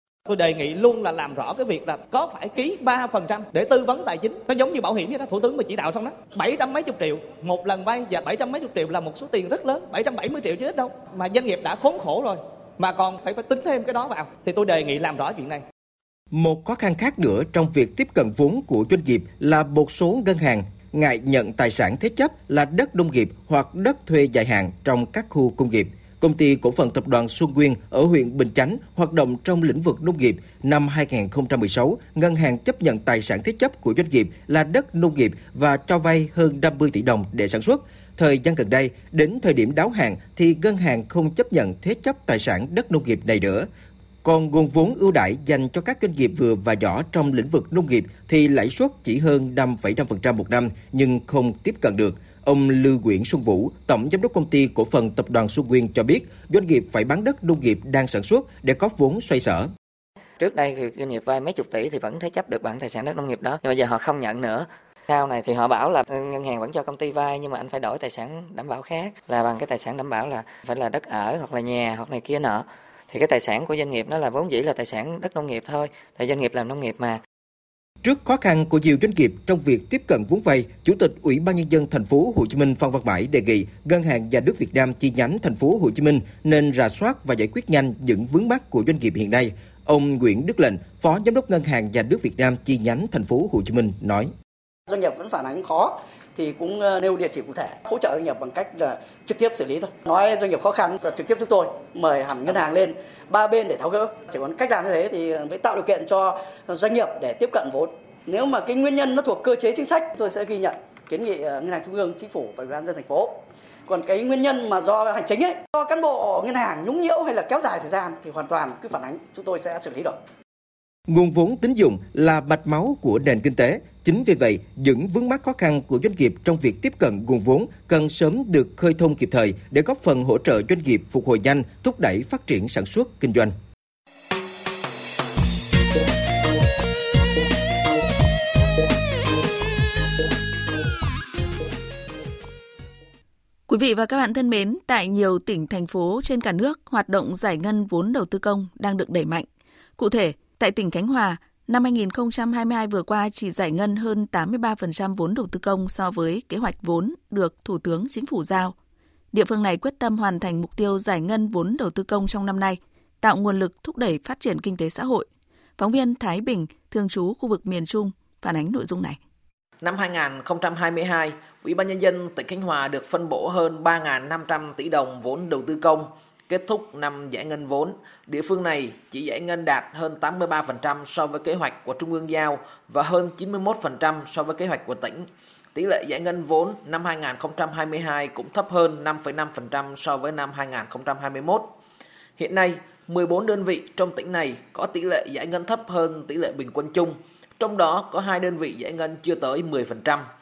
Tôi đề nghị luôn là làm rõ cái việc là có phải ký 3% để tư vấn tài chính. Nó giống như bảo hiểm vậy đó, Thủ tướng mà chỉ đạo xong đó. 700 mấy chục triệu một lần vay và 700 mấy chục triệu là một số tiền rất lớn, 770 triệu chứ ít đâu. Mà doanh nghiệp đã khốn khổ rồi mà còn phải phải tính thêm cái đó vào thì tôi đề nghị làm rõ chuyện này. Một khó khăn khác nữa trong việc tiếp cận vốn của doanh nghiệp là một số ngân hàng ngại nhận tài sản thế chấp là đất nông nghiệp hoặc đất thuê dài hạn trong các khu công nghiệp. Công ty cổ phần tập đoàn Xuân Nguyên ở huyện Bình Chánh hoạt động trong lĩnh vực nông nghiệp. Năm 2016, ngân hàng chấp nhận tài sản thế chấp của doanh nghiệp là đất nông nghiệp và cho vay hơn 50 tỷ đồng để sản xuất. Thời gian gần đây, đến thời điểm đáo hạn thì ngân hàng không chấp nhận thế chấp tài sản đất nông nghiệp này nữa. Còn nguồn vốn ưu đãi dành cho các doanh nghiệp vừa và nhỏ trong lĩnh vực nông nghiệp thì lãi suất chỉ hơn 5,5% một năm nhưng không tiếp cận được. Ông Lưu Nguyễn Xuân Vũ, Tổng Giám đốc Công ty Cổ phần Tập đoàn Xuân Nguyên cho biết doanh nghiệp phải bán đất nông nghiệp đang sản xuất để có vốn xoay sở. Trước đây thì doanh nghiệp vay mấy chục tỷ thì vẫn thế chấp được bản tài sản đất nông nghiệp đó, nhưng bây giờ họ không nhận nữa. Sau này thì họ bảo là ừ, ngân hàng vẫn cho công ty vay nhưng mà anh phải đổi tài sản đảm bảo khác là bằng cái tài sản đảm bảo là phải là đất ở hoặc là nhà hoặc này kia nọ thì cái tài sản của doanh nghiệp nó là vốn dĩ là tài sản đất nông nghiệp thôi, tại doanh nghiệp làm nông nghiệp mà. Trước khó khăn của nhiều doanh nghiệp trong việc tiếp cận vốn vay, Chủ tịch Ủy ban nhân dân thành phố Hồ Chí Minh Phan Văn Mãi đề nghị Ngân hàng Nhà nước Việt Nam chi nhánh thành phố Hồ Chí Minh nên rà soát và giải quyết nhanh những vướng mắc của doanh nghiệp hiện nay. Ông Nguyễn Đức Lệnh, Phó Giám đốc Ngân hàng Nhà nước Việt Nam chi nhánh thành phố Hồ Chí Minh nói: Doanh nghiệp vẫn phản ánh khó thì cũng ờ, nêu địa chỉ cụ thể, hỗ trợ doanh nghiệp bằng cách là trực tiếp xử lý thôi. Nói doanh nghiệp khó khăn và trực tiếp chúng tôi, mời hẳn ngân hàng lên ba bên để tháo gỡ. Chỉ còn cách làm như thế thì mới tạo điều kiện cho doanh nghiệp để tiếp cận vốn. Nếu mà cái nguyên nhân nó thuộc cơ chế chính sách, tôi sẽ ghi nhận, kiến nghị ờ, ngân hàng trung ương, chính phủ và ủy ban dân thành phố. Còn cái nguyên nhân mà do hành chính ấy, do cán bộ ngân hàng nhũng nhiễu hay là kéo dài thời gian thì hoàn toàn cứ phản ánh, chúng tôi sẽ xử lý được. Nguồn vốn tín dụng là mạch máu của nền kinh tế. Chính vì vậy, những vướng mắc khó khăn của doanh nghiệp trong việc tiếp cận nguồn vốn cần sớm được khơi thông kịp thời để góp phần hỗ trợ doanh nghiệp phục hồi nhanh, thúc đẩy phát triển sản xuất, kinh doanh. Quý vị và các bạn thân mến, tại nhiều tỉnh, thành phố trên cả nước, hoạt động giải ngân vốn đầu tư công đang được đẩy mạnh. Cụ thể, tại tỉnh Khánh Hòa, năm 2022 vừa qua chỉ giải ngân hơn 83% vốn đầu tư công so với kế hoạch vốn được Thủ tướng Chính phủ giao. Địa phương này quyết tâm hoàn thành mục tiêu giải ngân vốn đầu tư công trong năm nay, tạo nguồn lực thúc đẩy phát triển kinh tế xã hội. Phóng viên Thái Bình, thường trú khu vực miền Trung, phản ánh nội dung này. Năm 2022, Ủy ban Nhân dân tỉnh Khánh Hòa được phân bổ hơn 3.500 tỷ đồng vốn đầu tư công. Kết thúc năm giải ngân vốn, địa phương này chỉ giải ngân đạt hơn 83% so với kế hoạch của Trung ương giao và hơn 91% so với kế hoạch của tỉnh. Tỷ lệ giải ngân vốn năm 2022 cũng thấp hơn 5,5% so với năm 2021. Hiện nay, 14 đơn vị trong tỉnh này có tỷ lệ giải ngân thấp hơn tỷ lệ bình quân chung, trong đó có hai đơn vị giải ngân chưa tới 10%.